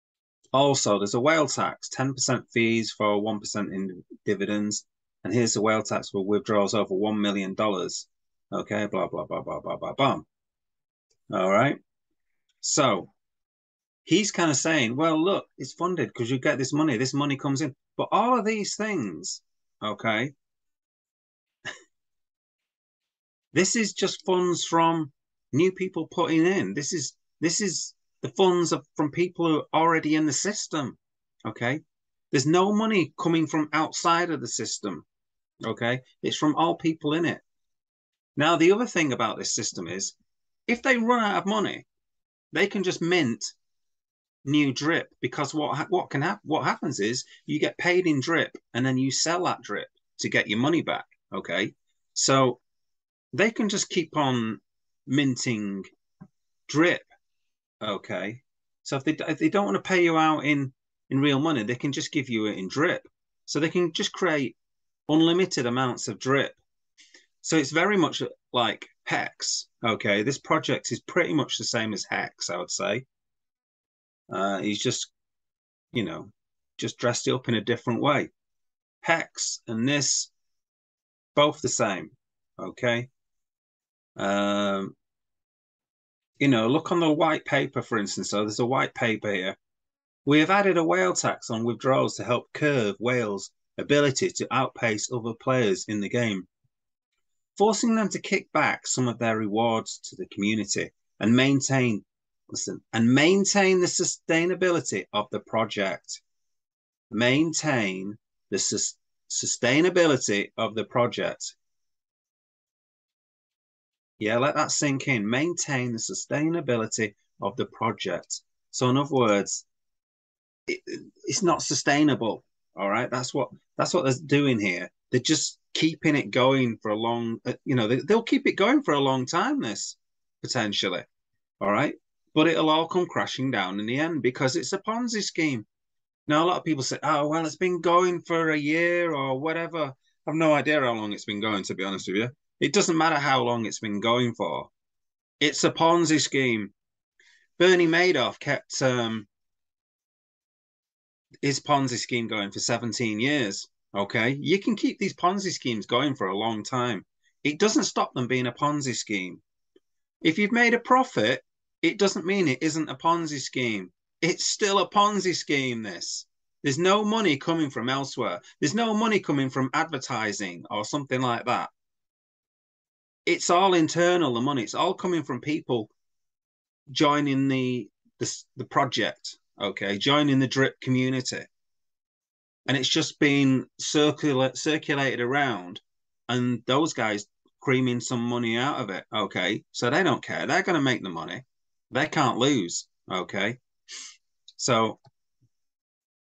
Also, there's a whale tax, 10% fees for 1% in dividends. And here's the whale tax for withdrawals over $1 million. Okay, blah, blah, blah, blah, blah, blah, blah. All right. So he's kind of saying, well, look, it's funded because you get this money. This money comes in. But all of these things, okay, this is just funds from new people putting in. This is this is the funds of, from people who are already in the system. Okay, there's no money coming from outside of the system. Okay, it's from all people in it. Now the other thing about this system is, if they run out of money, they can just mint new drip because what what can happen? What happens is you get paid in drip and then you sell that drip to get your money back. Okay, so they can just keep on minting drip. Okay. So if they if they don't want to pay you out in in real money, they can just give you it in drip. So they can just create unlimited amounts of drip. So it's very much like Hex. Okay, this project is pretty much the same as Hex, I would say. Uh, he's just, you know, just dressed it up in a different way. Hex and this, both the same. Okay. Um, you know, look on the white paper, for instance. So there's a white paper here. We have added a whale tax on withdrawals to help curb whales' ability to outpace other players in the game, forcing them to kick back some of their rewards to the community and maintain, listen, and maintain the sustainability of the project. Maintain the su sustainability of the project. Yeah, let that sink in. Maintain the sustainability of the project. So, in other words, it, it's not sustainable. All right, that's what that's what they're doing here. They're just keeping it going for a long. Uh, you know, they, they'll keep it going for a long time. This potentially. All right, but it'll all come crashing down in the end because it's a Ponzi scheme. Now, a lot of people say, "Oh, well, it's been going for a year or whatever." I've no idea how long it's been going. To be honest with you, it doesn't matter how long it's been going for. It's a Ponzi scheme. Bernie Madoff kept um, his Ponzi scheme going for 17 years. Okay. You can keep these Ponzi schemes going for a long time. It doesn't stop them being a Ponzi scheme. If you've made a profit, it doesn't mean it isn't a Ponzi scheme. It's still a Ponzi scheme, this. There's no money coming from elsewhere. There's no money coming from advertising or something like that it's all internal. The money, it's all coming from people joining the the, the project. Okay, joining the drip community, and it's just been circulate circulated around, and those guys creaming some money out of it. Okay, so they don't care. They're going to make the money. They can't lose. Okay, so